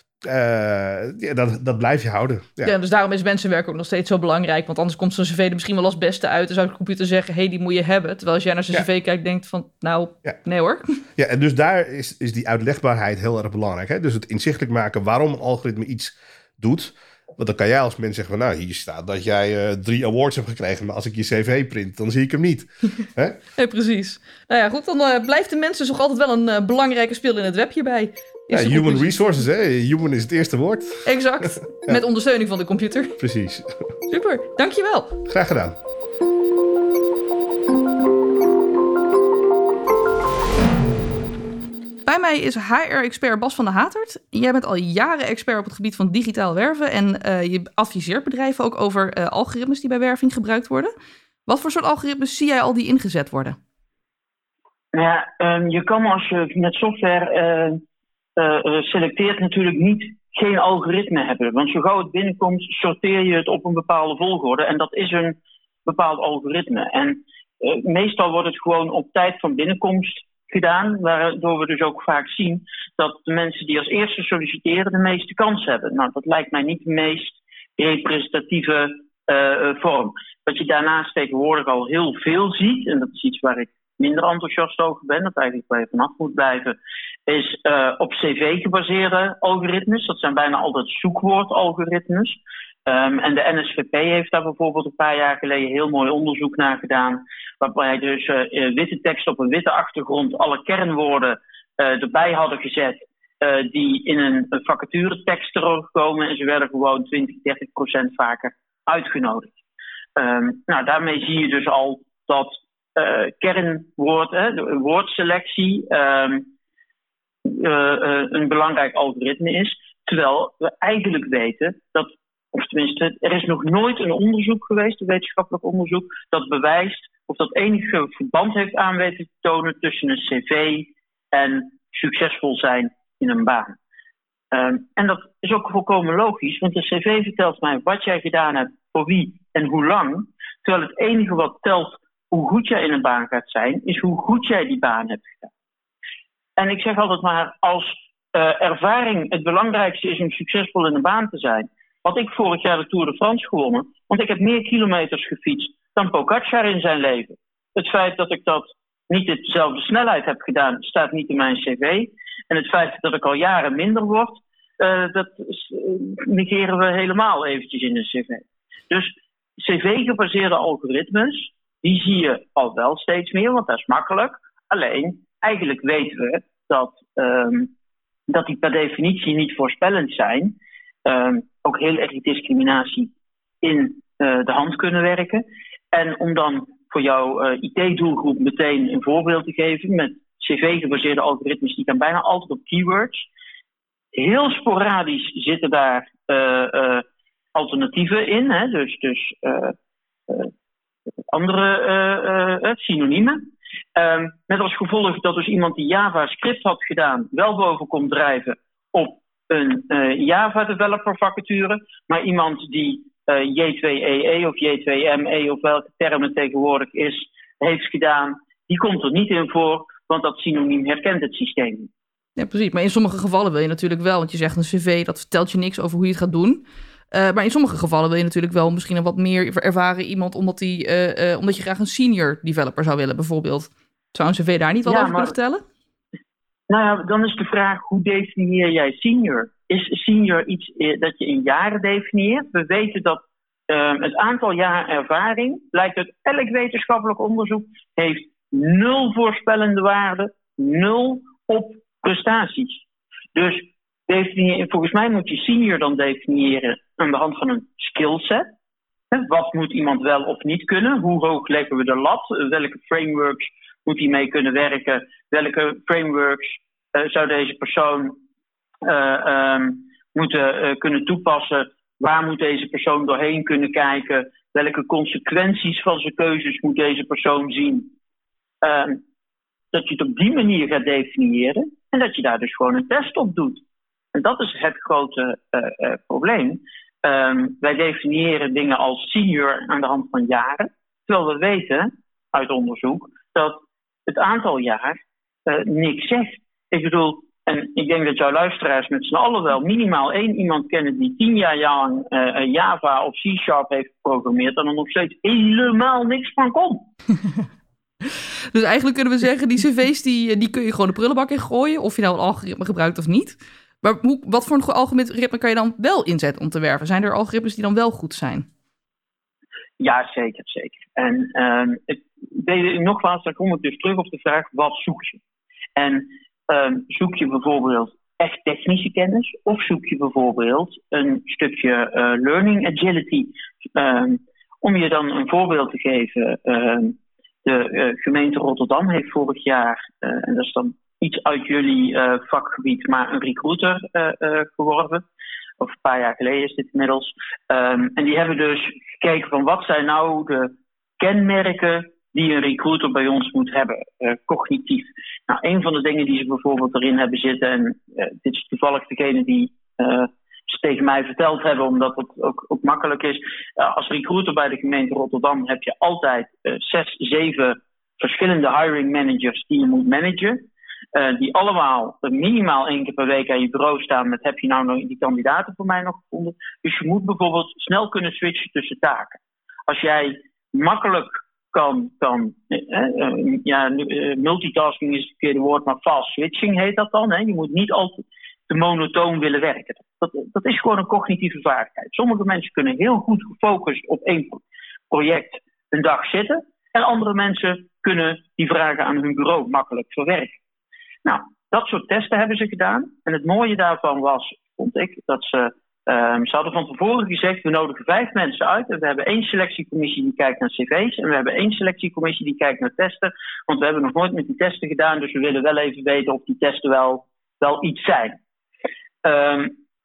Uh, ja, dat, dat blijf je houden. Ja. ja. dus daarom is mensenwerk ook nog steeds zo belangrijk. Want anders komt zo'n cv er misschien wel als beste uit. Dan zou de computer zeggen, hey, die moet je hebben. Terwijl als jij naar zijn cv kijkt, denkt van, nou, nee hoor. Ja, en dus daar is, is die uitlegbaarheid heel erg belangrijk. Hè? Dus het inzichtelijk maken waarom een algoritme iets doet. Want dan kan jij als mens zeggen van, nou, hier staat dat jij uh, drie awards hebt gekregen. Maar als ik je cv print, dan zie ik hem niet. Hè? ja, precies. Nou ja, goed, dan uh, blijft de mensen toch altijd wel een belangrijke speel in het web hierbij. Ja, human resources, hè? Human is het eerste woord. Exact. ja. Met ondersteuning van de computer. Precies. Super, dankjewel. Graag gedaan. Bij mij is HR-expert Bas van der Hatert. Jij bent al jaren expert op het gebied van digitaal werven en uh, je adviseert bedrijven ook over uh, algoritmes die bij werving gebruikt worden. Wat voor soort algoritmes zie jij al die ingezet worden? Ja, um, je kan als je met software uh, selecteert natuurlijk niet geen algoritme hebben. Want zo gauw het binnenkomt, sorteer je het op een bepaalde volgorde. En dat is een bepaald algoritme. En meestal wordt het gewoon op tijd van binnenkomst gedaan, waardoor we dus ook vaak zien dat de mensen die als eerste solliciteren de meeste kans hebben. Nou, dat lijkt mij niet de meest representatieve uh, vorm. Wat je daarnaast tegenwoordig al heel veel ziet, en dat is iets waar ik minder enthousiast over ben, dat eigenlijk waar je vanaf moet blijven, is uh, op cv gebaseerde algoritmes. Dat zijn bijna altijd zoekwoordalgoritmes. Um, en de NSVP heeft daar bijvoorbeeld een paar jaar geleden heel mooi onderzoek naar gedaan. Waarbij dus uh, witte tekst op een witte achtergrond alle kernwoorden erbij hadden gezet. Die in een, vacature tekst terugkomen. En ze werden gewoon 20, 30 procent vaker uitgenodigd. Um, nou, daarmee zie je dus al dat kernwoord, de woordselectie, um, een belangrijk algoritme is. Terwijl we eigenlijk weten dat of tenminste, er is nog nooit een onderzoek geweest, een wetenschappelijk onderzoek, dat bewijst of dat enige verband heeft aan weten te tonen tussen een cv en succesvol zijn in een baan. Um, en dat is ook volkomen logisch, want de cv vertelt mij wat jij gedaan hebt, voor wie en hoe lang. Terwijl het enige wat telt hoe goed jij in een baan gaat zijn, is hoe goed jij die baan hebt gedaan. En ik zeg altijd maar, als uh, ervaring het belangrijkste is om succesvol in een baan te zijn. Had ik vorig jaar de Tour de France gewonnen, want ik heb meer kilometers gefietst dan Pogacar in zijn leven. Het feit dat ik dat niet dezelfde snelheid heb gedaan, staat niet in mijn cv. En het feit dat ik al jaren minder word, uh, dat negeren we helemaal eventjes in een cv. Dus cv-gebaseerde algoritmes, die zie je al wel steeds meer, want dat is makkelijk. Alleen, eigenlijk weten we dat, um, dat die per definitie niet voorspellend zijn. Um, ook heel erg die discriminatie in uh, de hand kunnen werken. En om dan voor jouw uh, IT-doelgroep meteen een voorbeeld te geven met CV-gebaseerde algoritmes, die gaan bijna altijd op keywords. Heel sporadisch zitten daar uh, alternatieven in, hè? dus, dus andere synoniemen. Um, met als gevolg dat dus iemand die JavaScript had gedaan, wel boven komt drijven op een uh, Java developer vacature, maar iemand die uh, J2EE of J2ME of welke term het tegenwoordig is, heeft gedaan, die komt er niet in voor, want dat synoniem herkent het systeem niet. Ja, precies. Maar in sommige gevallen wil je natuurlijk wel, want je zegt een cv, dat vertelt je niks over hoe je het gaat doen. Uh, maar in sommige gevallen wil je natuurlijk wel misschien een wat meer ervaren iemand, omdat, die, uh, uh, omdat je graag een senior developer zou willen, bijvoorbeeld. Zou een cv daar niet wat ja, over maar, kunnen vertellen? Nou ja, dan is de vraag, hoe definieer jij senior? Is senior iets dat je in jaren definieert? We weten dat het aantal jaar ervaring, blijkt uit elk wetenschappelijk onderzoek, heeft nul voorspellende waarde, nul op prestaties. Dus definieer, volgens mij moet je senior dan definiëren aan de hand van een skillset. Wat moet iemand wel of niet kunnen? Hoe hoog leggen we de lat? Welke frameworks moet hij mee kunnen werken? Welke frameworks uh, zou deze persoon uh, um, moeten uh, kunnen toepassen? Waar moet deze persoon doorheen kunnen kijken? Welke consequenties van zijn keuzes moet deze persoon zien? Ehm, dat je het op die manier gaat definiëren en dat je daar dus gewoon een test op doet. En dat is het grote probleem. Um, wij definiëren dingen als senior aan de hand van jaren, terwijl we weten uit onderzoek dat het aantal jaar uh, niks zegt. Ik bedoel, en ik denk dat jouw luisteraars met z'n allen wel minimaal één iemand kennen die tien jaar lang Java of C-Sharp heeft geprogrammeerd en er nog steeds helemaal niks van komt. dus eigenlijk kunnen we zeggen, die cv's die, die kun je gewoon de prullenbak in gooien, of je nou een algoritme gebruikt of niet. Maar hoe, wat voor een algoritme kan je dan wel inzetten om te werven? Zijn er algoritmes die dan wel goed zijn? Ja, zeker, zeker. En ik, nogmaals, dan kom ik dus terug op de vraag, wat zoek je? En um, zoek je bijvoorbeeld echt technische kennis? Of zoek je bijvoorbeeld een stukje uh, learning agility? Um, om je dan een voorbeeld te geven, de uh, gemeente Rotterdam heeft vorig jaar, uh, en dat is dan iets uit jullie uh, vakgebied, maar een recruiter uh, uh, geworven. Of een paar jaar geleden is dit inmiddels. Um, en die hebben dus gekeken van wat zijn nou de kenmerken die een recruiter bij ons moet hebben, cognitief. Nou, een van de dingen die ze bijvoorbeeld erin hebben zitten, en dit is toevallig degene die ze tegen mij verteld hebben, omdat het ook, ook makkelijk is. als recruiter bij de gemeente Rotterdam heb je altijd zes, zeven verschillende hiring managers die je moet managen. Uh, die allemaal minimaal één keer per week aan je bureau staan met heb je nou nog die kandidaten voor mij nog gevonden. Dus je moet bijvoorbeeld snel kunnen switchen tussen taken. Als jij makkelijk kan, kan eh, uh, ja, multitasking is het verkeerde woord, maar fast switching heet dat dan. Hè? Je moet niet altijd te monotoon willen werken. Dat, dat is gewoon een cognitieve vaardigheid. Sommige mensen kunnen heel goed gefocust op één project een dag zitten. En andere mensen kunnen die vragen aan hun bureau makkelijk verwerken. Nou, dat soort testen hebben ze gedaan. En het mooie daarvan was, vond ik, dat ze. Um, ze hadden van tevoren gezegd: we nodigen vijf mensen uit. En we hebben één selectiecommissie die kijkt naar cv's. En we hebben één selectiecommissie die kijkt naar testen. Want we hebben nog nooit met die testen gedaan. Dus we willen wel even weten of die testen wel, wel iets zijn. Um,